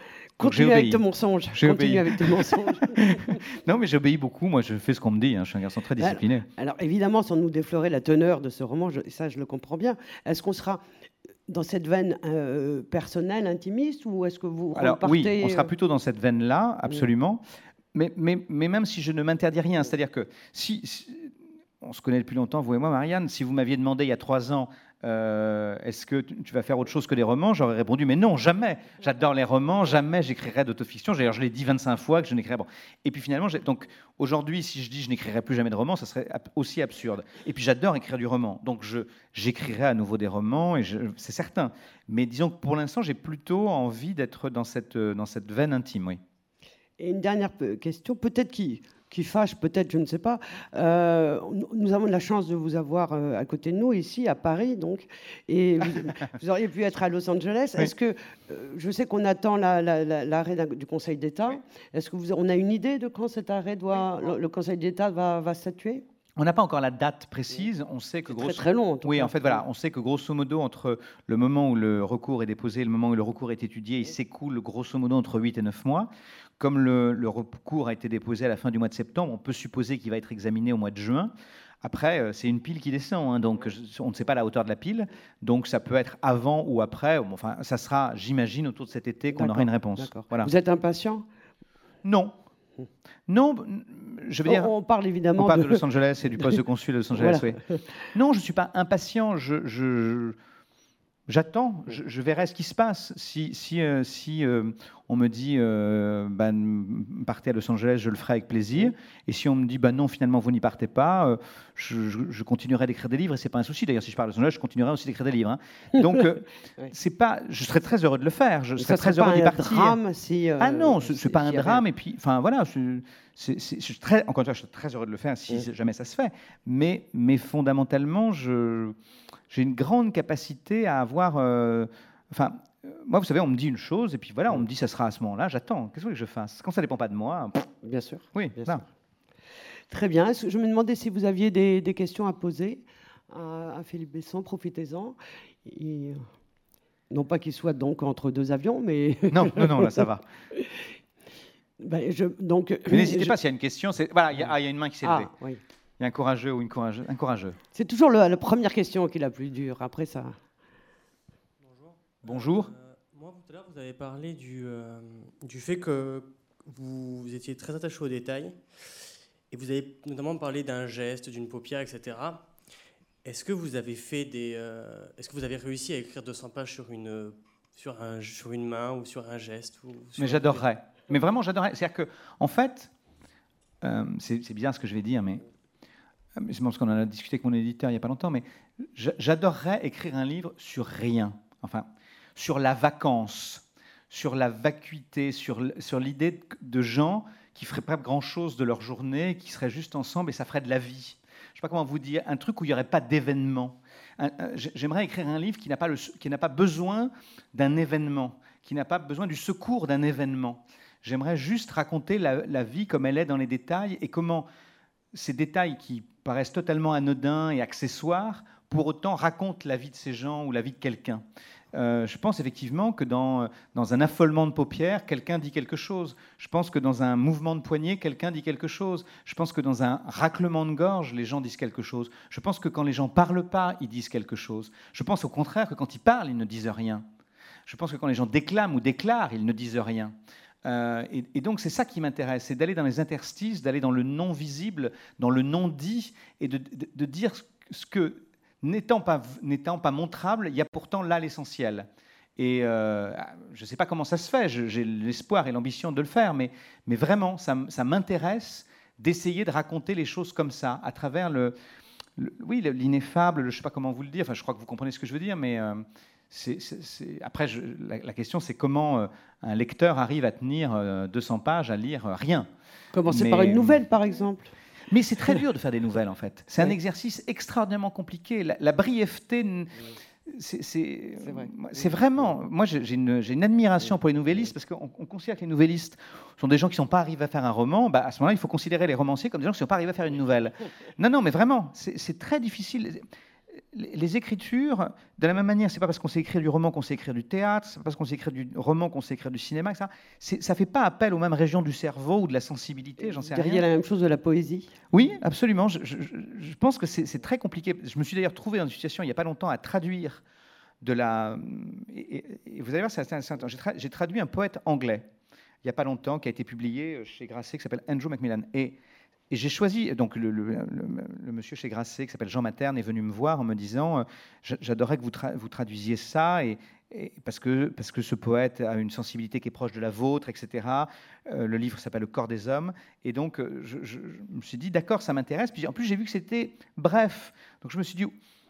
Continue avec mensonges. J'ai Continue avec tes mensonges. Non, mais j'obéis beaucoup. Moi, je fais ce qu'on me dit. hein. Je suis un garçon très discipliné. Alors évidemment, sans nous déflorer la teneur de ce roman, je- ça je le comprends bien. Est-ce qu'on sera dans cette veine euh, personnelle, intimiste, ou est-ce que vous Alors repartez oui, on sera euh, plutôt dans cette veine-là, absolument. Mais, mais, mais même si je ne m'interdis rien, c'est-à-dire que si, si- on se connaît depuis longtemps, vous et moi, Marianne, si vous m'aviez demandé il y a trois ans, euh, est-ce que tu vas faire autre chose que des romans, j'aurais répondu, mais non, jamais. J'adore les romans, jamais j'écrirai d'autofiction. D'ailleurs, je l'ai dit 25 fois que je n'écrirai. Bon. Et puis finalement, donc aujourd'hui, si je dis je n'écrirai plus jamais de romans, ça serait aussi absurde. Et puis j'adore écrire du roman, donc j'écrirai à nouveau des romans, et c'est certain. Mais disons que pour l'instant, j'ai plutôt envie d'être dans cette, euh, dans cette veine intime, oui. Et une dernière pe- question, peut-être qui, qui fâche, peut-être, je ne sais pas. Euh, nous- avons de la chance de vous avoir euh, à côté de nous, ici, à Paris, donc. Et vous, vous auriez pu être à Los Angeles. Oui. Est-ce que, euh, je sais qu'on attend la- la- la- l'arrêt du Conseil d'État. Est-ce que vous, on a une idée de quand cet arrêt doit, le, le Conseil d'État va, va statuer? On n'a pas encore la date précise. On sait que Très très long. En tout Oui, cas. en fait, voilà, on sait que grosso modo, entre le moment où le recours est déposé et le moment où le recours est étudié, il s'écoule grosso modo entre 8 et 9 mois. Comme le, le recours a été déposé à la fin du mois de septembre, on peut supposer qu'il va être examiné au mois de juin. Après, euh, c'est une pile qui descend, hein, donc on ne sait pas la hauteur de la pile. Donc ça peut être avant ou après. Enfin, ça sera, j'imagine, autour de cet été qu'on aura une réponse. Voilà. Vous êtes impatient? Non. Non, je veux dire. on, on parle évidemment On parle de... de Los Angeles et du poste de consul de Los Angeles, Voilà. oui. Non, je ne suis pas impatient. Je, je- j'attends. Je, je verrai ce qui se passe. Si, si, euh, si euh, on me dit euh, ben, partez à Los Angeles, je le ferai avec plaisir. Et si on me dit ben, non, finalement, vous n'y partez pas, euh, je, je- je continuerai d'écrire des livres et c'est pas un souci. D'ailleurs, si je pars à Los Angeles, je continuerai aussi d'écrire des livres. hein. Donc, Oui. c'est pas. Je serais très heureux de le faire. Je serais très heureux pas d'y un partir. drame si... Ah non, ce n'est si- pas un drame. Et puis, enfin voilà, c'est- très, encore une fois, je suis très heureux de le faire si jamais ça se fait. Mais, mais fondamentalement, je, j'ai une grande capacité à avoir. euh, enfin, euh, moi, vous savez, on me dit une chose et puis voilà, on me dit ça sera à ce moment-là. J'attends. Qu'est-ce que je fasse? Quand ça dépend pas de moi, pff, Bien sûr. oui, Bien sûr. Très bien. Je me demandais si vous aviez des, des questions à poser à, à Philippe Besson. Profitez-en. Et, euh, non pas qu'il soit donc entre deux avions, mais Non, non, non, là ça va. ben, je, donc. N'hésitez je- pas s'il y a une question. Voilà, il y, a- ah, il y a une main qui s'est levée. Ah, oui. Il y a un courageux ou une courageuse, un courageux. C'est toujours le- la première question qui est la plus dure. Après ça. Bonjour. Bonjour. Euh, moi, tout à l'heure, vous avez parlé du, euh, du fait que vous, vous étiez très attaché aux détails et vous avez notamment parlé d'un geste, d'une paupière, etc. Est-ce que vous avez fait des, euh, est-ce que vous avez réussi à écrire 200 pages sur une, sur un, sur une main ou sur un geste ou sur Mais j'adorerais. Mais vraiment, j'adorerais. C'est-à-dire que, en fait, euh, c'est bizarre ce que je vais dire, mais c'est parce qu'on en a discuté avec mon éditeur il n'y a pas longtemps, mais j'a- j'adorerais écrire un livre sur rien. Enfin, sur la vacance, sur la vacuité, sur, l'idée de, gens qui feraient pas grand-chose de leur journée, qui seraient juste ensemble et ça ferait de la vie. Je ne sais pas comment vous dire, un truc où il n'y aurait pas d'événement. J'aimerais écrire un livre qui n'a pas, pas besoin d'un événement, qui n'a pas besoin du secours d'un événement. J'aimerais juste raconter la vie comme elle est dans les détails et comment ces détails qui paraissent totalement anodins et accessoires pour autant raconte la vie de ces gens ou la vie de quelqu'un. Euh, je pense effectivement que dans, dans un affolement de paupières, quelqu'un dit quelque chose. Je pense que dans un mouvement de poignet, quelqu'un dit quelque chose. Je pense que dans un raclement de gorge, les gens disent quelque chose. Je pense que quand les gens parlent pas, ils disent quelque chose. Je pense au contraire que quand ils parlent, ils ne disent rien. Je pense que quand les gens déclament ou déclarent, ils ne disent rien. Euh, et, donc c'est ça qui m'intéresse, c'est d'aller dans les interstices, d'aller dans le non visible, dans le non dit, et de, dire ce que n'étant pas, n'étant pas montrable, il y a pourtant là l'essentiel. Et euh, je ne sais pas comment ça se fait, j'ai l'espoir et l'ambition de le faire, mais, mais vraiment, ça, ça m'intéresse d'essayer de raconter les choses comme ça, à travers le, oui, l'ineffable, je ne sais pas comment vous le dire, enfin, je crois que vous comprenez ce que je veux dire, mais euh, c'est, après, la, question, c'est comment euh, un lecteur arrive à tenir 200 pages, à lire rien. Commencer par une nouvelle, par exemple. Mais c'est très dur de faire des nouvelles, en fait. C'est un exercice extraordinairement compliqué. La, brièveté, c'est vraiment. Moi, j'ai une, admiration pour les nouvellistes parce qu'on considère que les nouvellistes sont des gens qui ne sont pas arrivés à faire un roman. Bah, à ce moment-là, il faut considérer les romanciers comme des gens qui ne sont pas arrivés à faire une nouvelle. Non, non, mais vraiment, c'est très difficile les écritures, de la même manière, c'est pas parce qu'on sait écrire du roman qu'on sait écrire du théâtre, c'est pas parce qu'on sait écrire du roman qu'on sait écrire du cinéma, ça, ça fait pas appel aux mêmes régions du cerveau ou de la sensibilité, j'en sais rien. Il y a la même chose de la poésie? Oui, absolument. Je, pense que c'est très compliqué. Je me suis d'ailleurs trouvé dans une situation il n'y a pas longtemps à traduire de la. Et, vous allez voir, c'est intéressant. J'ai traduit un poète anglais il n'y a pas longtemps qui a été publié chez Grasset qui s'appelle Andrew Macmillan. Et et j'ai choisi, donc le, monsieur chez Grasset, qui s'appelle Jean Materne, est venu me voir en me disant euh, J'adorerais que vous, vous, traduisiez ça, et, parce, que, parce que ce poète a une sensibilité qui est proche de la vôtre, etc. Euh, le livre s'appelle Le corps des hommes. Et donc, euh, je, je me suis dit D'accord, ça m'intéresse. Puis en plus, j'ai vu que c'était bref. Donc je me suis dit